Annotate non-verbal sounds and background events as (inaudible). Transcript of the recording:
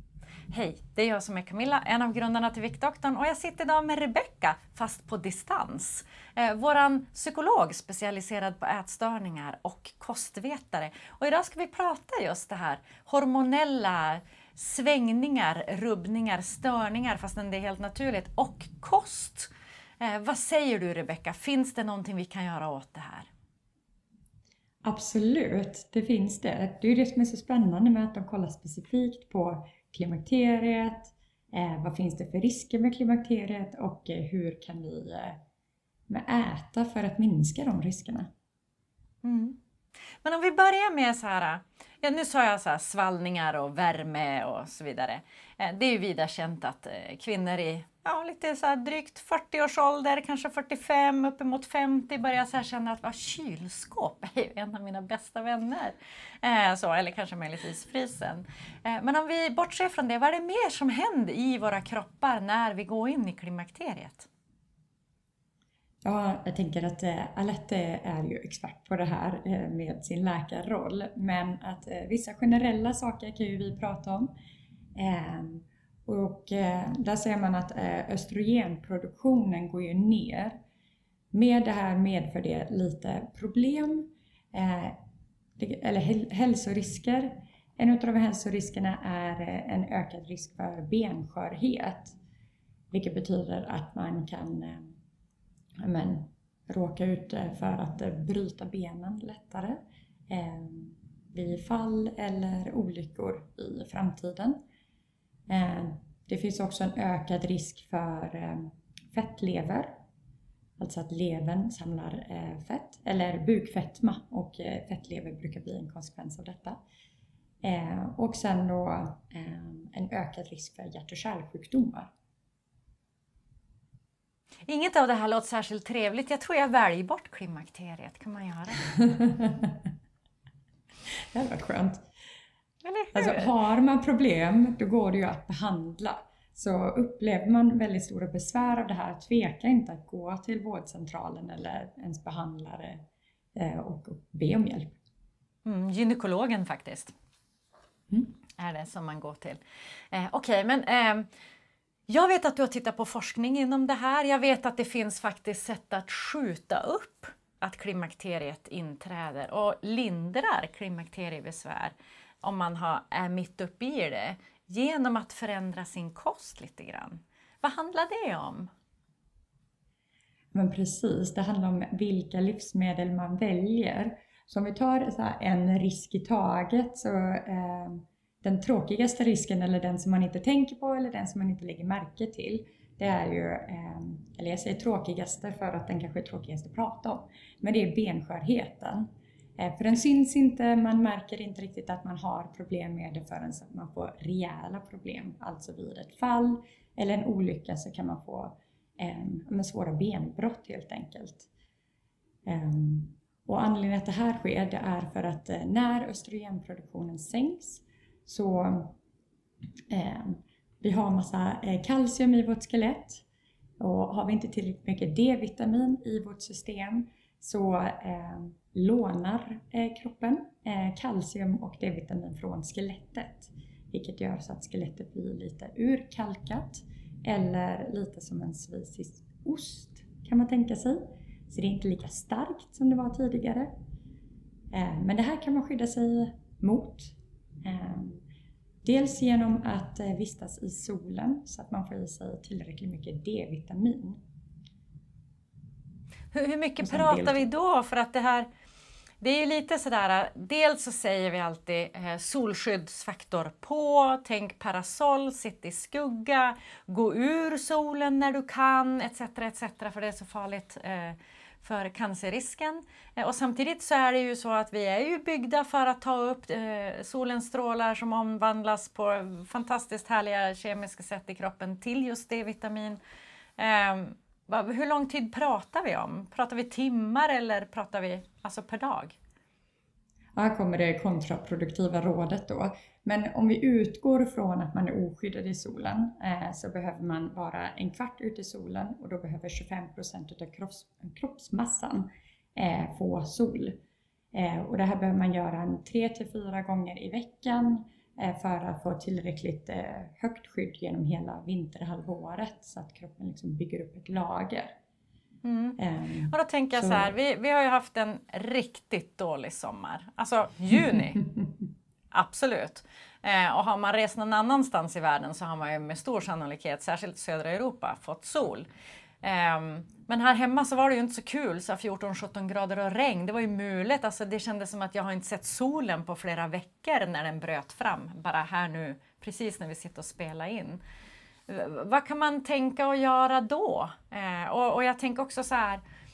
Hej, det är jag som är Camilla, en av grundarna till Viktdoktorn och jag sitter idag med Rebecka, fast på distans. Eh, våran psykolog specialiserad på ätstörningar och kostvetare. Och idag ska vi prata just det här hormonella svängningar, rubbningar, störningar fastän det är helt naturligt och kost. Eh, vad säger du Rebecka, finns det någonting vi kan göra åt det här? Absolut, det finns det. Det är ju det som är så spännande med att de kollar specifikt på klimakteriet, eh, vad finns det för risker med klimakteriet och eh, hur kan vi eh, äta för att minska de riskerna. Mm. Men om vi börjar med så här, ja, nu sa jag så här, svallningar och värme och så vidare. Eh, det är ju vida känt att eh, kvinnor i ja, lite så här drygt 40 års ålder, kanske 45, uppemot 50 börjar så här känna att va, kylskåp är ju en av mina bästa vänner. Eh, så, eller kanske möjligtvis frysen. Eh, men om vi bortser från det, vad är det mer som händer i våra kroppar när vi går in i klimakteriet? Ja, jag tänker att eh, Alette är ju expert på det här eh, med sin läkarroll. Men att eh, vissa generella saker kan ju vi prata om. Ehm, och eh, där ser man att eh, östrogenproduktionen går ju ner. Med det här medför det lite problem eh, eller hälsorisker. En av de hälsoriskerna är en ökad risk för benskörhet. Vilket betyder att man kan men, råka ut för att bryta benen lättare eh, vid fall eller olyckor i framtiden. Eh, det finns också en ökad risk för eh, fettlever, alltså att levern samlar eh, fett, eller bukfetma och eh, fettlever brukar bli en konsekvens av detta. Eh, och sen då eh, en ökad risk för hjärt och kärlsjukdomar. Inget av det här låter särskilt trevligt. Jag tror jag väljer bort klimakteriet. kan man göra? det (laughs) hade varit skönt. Alltså, har man problem, då går det ju att behandla. Så upplever man väldigt stora besvär av det här, tveka inte att gå till vårdcentralen eller ens behandlare eh, och be om hjälp. Mm, gynekologen faktiskt. Mm. Är det som man går till. Eh, Okej, okay, men eh, jag vet att du har tittat på forskning inom det här. Jag vet att det finns faktiskt sätt att skjuta upp att klimakteriet inträder och lindrar klimakteriebesvär om man har, är mitt uppe i det genom att förändra sin kost lite grann. Vad handlar det om? Men precis, det handlar om vilka livsmedel man väljer. Så om vi tar så en risk i taget så eh, den tråkigaste risken eller den som man inte tänker på eller den som man inte lägger märke till det är ju, ehm, eller jag säger tråkigaste för att den kanske är tråkigast att prata om, men det är benskörheten. Eh, för den syns inte, man märker inte riktigt att man har problem med det förrän man får rejäla problem. Alltså vid ett fall eller en olycka så kan man få eh, svåra benbrott helt enkelt. Ehm, och anledningen till att det här sker det är för att eh, när östrogenproduktionen sänks så eh, vi har massa eh, kalcium i vårt skelett och har vi inte tillräckligt mycket D-vitamin i vårt system så eh, lånar eh, kroppen eh, kalcium och D-vitamin från skelettet. Vilket gör så att skelettet blir lite urkalkat eller lite som en svisisk ost kan man tänka sig. Så det är inte lika starkt som det var tidigare. Eh, men det här kan man skydda sig mot. Eh, Dels genom att eh, vistas i solen så att man får i sig tillräckligt mycket D-vitamin. Hur, hur mycket pratar vi då? För att det här det är lite sådär, dels så säger vi alltid eh, solskyddsfaktor på, tänk parasoll, sitt i skugga, gå ur solen när du kan, etc. etc. för det är så farligt eh, för cancerrisken. Eh, och samtidigt så är det ju så att vi är ju byggda för att ta upp eh, solens strålar som omvandlas på fantastiskt härliga kemiska sätt i kroppen till just D-vitamin. Ehm, hur lång tid pratar vi om? Pratar vi timmar eller pratar vi alltså per dag? Här kommer det kontraproduktiva rådet då. Men om vi utgår från att man är oskyddad i solen eh, så behöver man vara en kvart ute i solen och då behöver 25% av kropps, kroppsmassan eh, få sol. Eh, och det här behöver man göra en 3-4 gånger i veckan för att få tillräckligt högt skydd genom hela vinterhalvåret så att kroppen liksom bygger upp ett lager. Mm. Um, och då tänker jag så, så här, vi, vi har ju haft en riktigt dålig sommar. Alltså juni, (laughs) absolut. Eh, och har man rest någon annanstans i världen så har man ju med stor sannolikhet, särskilt södra Europa, fått sol. Eh, men här hemma så var det ju inte så kul, så 14-17 grader och regn. Det var ju mulet, alltså det kändes som att jag har inte sett solen på flera veckor när den bröt fram, bara här nu, precis när vi sitter och spelar in vad kan man tänka och göra då? Eh, och, och, jag tänker också så här,